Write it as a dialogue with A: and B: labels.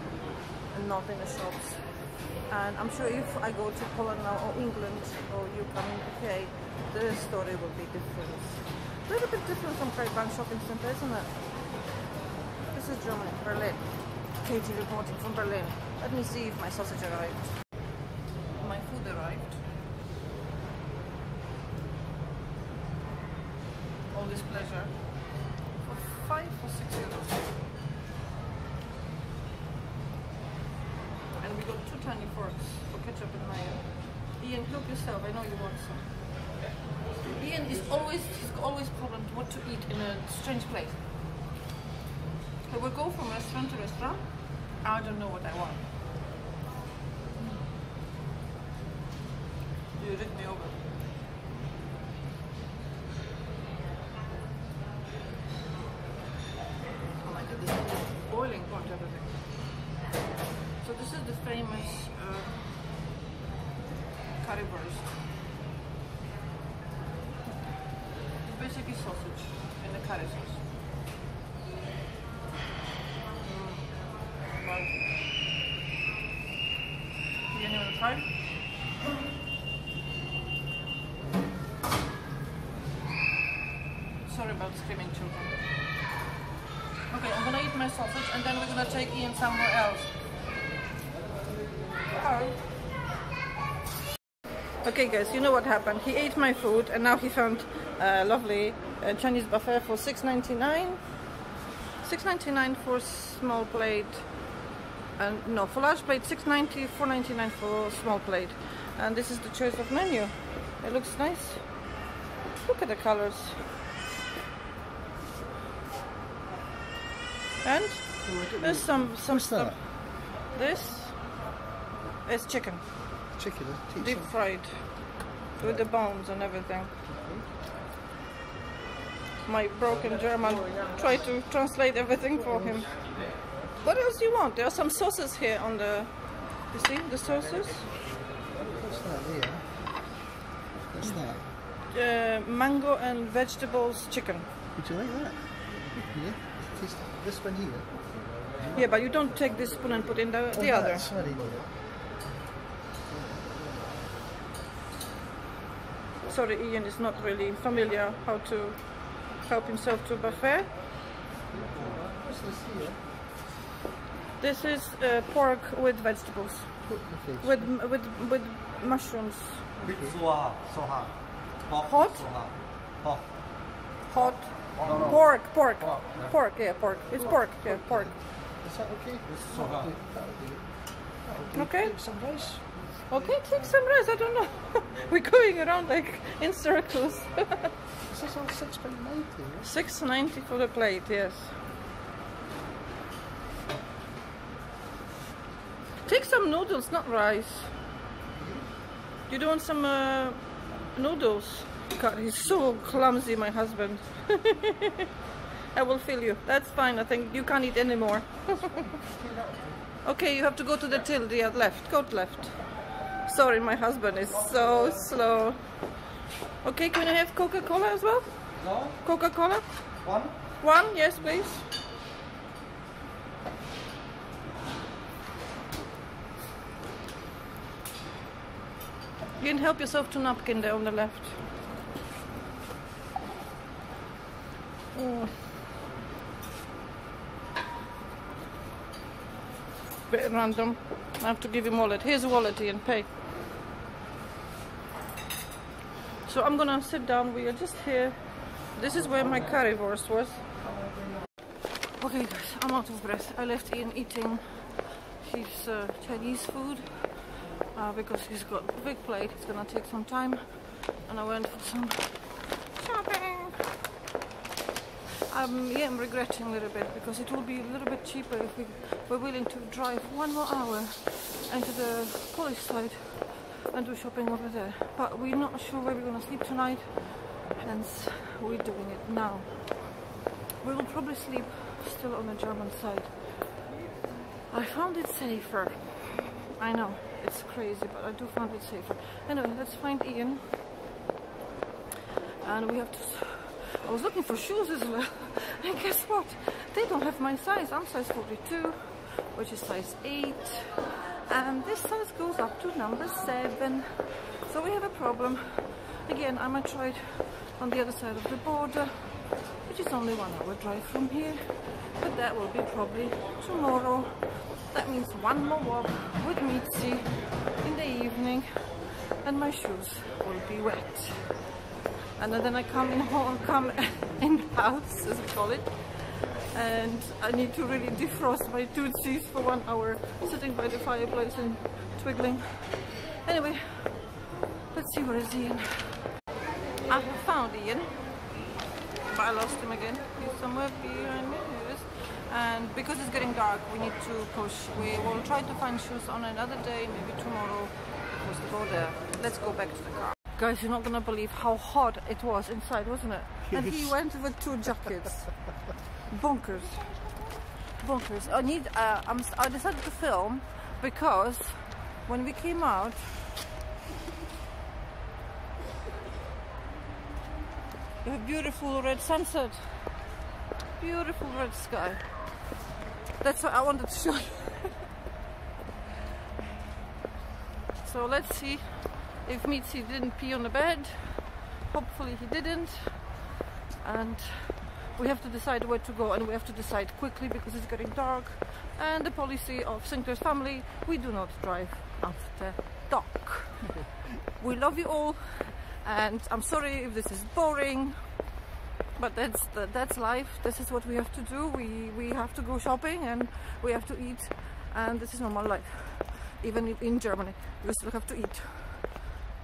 A: and not in the shops. And I'm sure if I go to Poland now, or England, or you come in UK, the story will be different. A little bit different from Bank Shopping Center, isn't it? This is Germany, Berlin. KG reporting from Berlin. Let me see if my sausage arrived. My food arrived. All this pleasure for five or six euros. And we got two tiny forks for ketchup and mayo. Ian, help yourself. I know you want some. Ian is always he's always problems what to eat in a strange place. So we go from restaurant to restaurant. I don't know what I want. You read me over. Oh my god, this is boiling hot everything. So this is the famous uh, currywurst. It's basically sausage in the curry sauce. Mm. Wow. Try? Sorry about screaming children. Okay, I'm gonna eat my sausage and then we're gonna take Ian somewhere else. Bye. Okay guys, you know what happened. He ate my food and now he found a lovely uh, Chinese buffet for 6.99. 6.99 for small plate and no, for large plate 6.90, 4.99 for small plate. And this is the choice of menu. It looks nice. Look at the colors. And there's some some
B: What's
A: stuff.
B: that?
A: This is chicken,
B: Chicken. eh?
A: Deep fried, with the bones and everything. My broken German try to translate everything for him. What else do you want? There are some sauces here on the... You see the sauces?
B: What's that here? What's that?
A: Uh, mango and vegetables chicken.
B: Would you like that? Yeah. Taste this one here.
A: Yeah, but you don't take this spoon and put in the,
B: oh,
A: the
B: other. Sorry.
A: Sorry, Ian is not really familiar how to help himself to a buffet.
B: What's this
A: is uh, pork with vegetables,
B: Cook
A: with with with mushrooms,
C: Soha, soha. Pork,
A: Hot?
C: Soha. Pork.
A: hot
C: No, no.
A: pork, pork,
C: Pork, yeah.
A: pork, yeah, pork. It's pork, yeah, pork.
B: Is that okay?
C: soha.
B: That'll do. That'll do. That'll do.
A: Okay.
B: Take some rice.
A: Okay, take some rest. I don't know. We're going around like in circles.
B: This is all six pound ninety. yes?
A: Six ninety for the plate. Yes. Some noodles, not rice. You don't want some uh, noodles? God, he's so clumsy, my husband. I will fill you. That's fine. I think you can't eat anymore. okay, you have to go to the till, the left. Go to left. Sorry, my husband is so slow. Okay, can I have Coca-Cola as well?
C: No?
A: Coca-Cola?
C: One?
A: One, yes, please. You can help yourself to napkin there on the left. Oh. Bit random. I have to give him wallet. Here's wallet, Ian. Pay. So I'm gonna sit down. We are just here. This is where my currywurst was. Okay, guys, I'm out of breath. I left Ian eating his uh, Chinese food uh, because he's got a big plate. It's gonna take some time, and I went for some shopping. Um, yeah, I'm regretting a little bit because it will be a little bit cheaper if we were willing to drive one more hour into the Polish side and do shopping over there. But we're not sure where we're gonna sleep tonight, hence we're doing it now. We will probably sleep still on the German side. I found it safer. I know, it's crazy, but I do find it safer. Anyway, let's find Ian. And we have to. I was looking for shoes as well. And guess what? They don't have my size. I'm size 42, which is size 8. And this size goes up to number 7. So we have a problem. Again, I might try it on the other side of the border, which is only one hour drive from here. But that will be probably tomorrow. That means one more walk with Mitzi in the evening, and my shoes will be wet. And then I come in home, come in house, as we call it, and I need to really defrost my tootsies for one hour, sitting by the fireplace and twiggling. Anyway, let's see where is Ian. I have found Ian, but I lost him again. He's somewhere behind me. Here he is. And because it's getting dark, we need to push. We will try to find shoes on another day, maybe tomorrow. Just go there. Let's go back to the car. Guys, you're not gonna believe how hot it was inside, wasn't it? And he went with two jackets. Bonkers. Bonkers. I need. Uh, I'm, I decided to film because when we came out, a beautiful red sunset, beautiful red sky. That's what I wanted to show you. so let's see if Mitzi didn't pee on the bed. Hopefully he didn't. And we have to decide where to go and we have to decide quickly because it's getting dark. And the policy of Sinclair's family, we do not drive after dark. we love you all and I'm sorry if this is boring but that's that, that's life. This is what we have to do. We we have to go shopping and we have to eat. And this is normal life. Even in, in Germany we still have to eat.